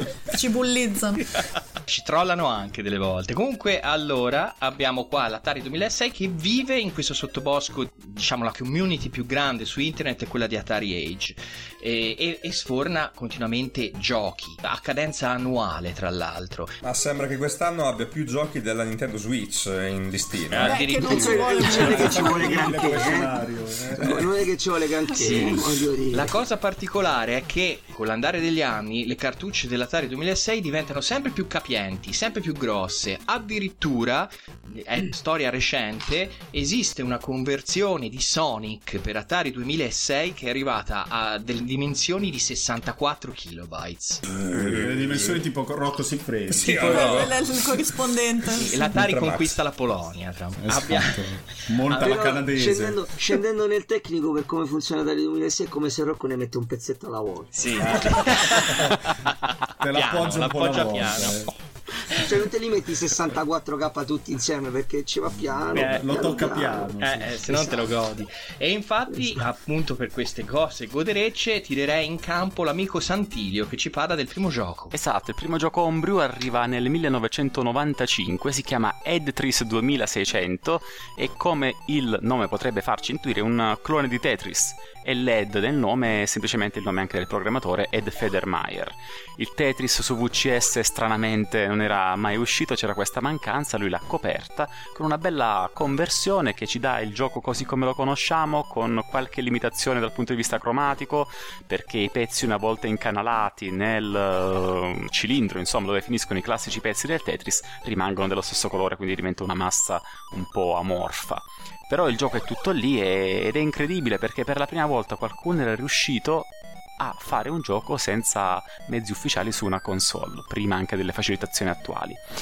Ci bullizzano. Ci trollano anche delle volte. Comunque, allora, abbiamo qua l'Atari 2006 che vive in questo sottobosco, diciamo la community più grande su internet è quella di Atari Age e, e, e sforna continuamente giochi a cadenza annuale, tra l'altro. Ma sembra che quest'anno abbia più giochi della Nintendo Switch in listino. Addirittura. che non ci vuole, Non è che ci vuole granché, eh. eh. Non è che ci vuole granché, Sì. La cosa particolare è che con l'andare degli anni le cartucce dell'Atari 2006 diventano sempre più capienti, sempre più grosse. Addirittura, è storia recente, esiste una conversione di Sonic per Atari 2006 che è arrivata a delle dimensioni di 64 kilobytes. Le dimensioni tipo Rocco Siffredi. Sì, Quello allora, è il corrispondente. E l'Atari conquista la Polonia. Tra... Abbia- Esatto. Monta la Però, canadese. Scendendo, scendendo nel tecnico per come funziona Atari 2006 è come se Rocco ne mette un pezzetto alla volta. Sì. Te l'appoggio Piano, un po' l'appoggio alla volta, piano. eh. Cioè non te li metti 64k tutti insieme perché ci va piano. Eh, lo piano, tocca piano. piano. Eh, eh, se non te lo godi. E infatti, appunto per queste cose goderecce, tirerei in campo l'amico Santilio che ci parla del primo gioco. Esatto, il primo gioco homebrew arriva nel 1995, si chiama Edtris 2600 e come il nome potrebbe farci intuire un clone di Tetris e l'Ed del nome è semplicemente il nome anche del programmatore Ed Federmeyer. Il Tetris su VCS stranamente non era mai uscito, c'era questa mancanza, lui l'ha coperta con una bella conversione che ci dà il gioco così come lo conosciamo, con qualche limitazione dal punto di vista cromatico, perché i pezzi una volta incanalati nel eh, cilindro, insomma, dove finiscono i classici pezzi del Tetris, rimangono dello stesso colore, quindi diventa una massa un po' amorfa. Però il gioco è tutto lì e- ed è incredibile perché per la prima volta qualcuno era riuscito a fare un gioco senza mezzi ufficiali su una console, prima anche delle facilitazioni attuali.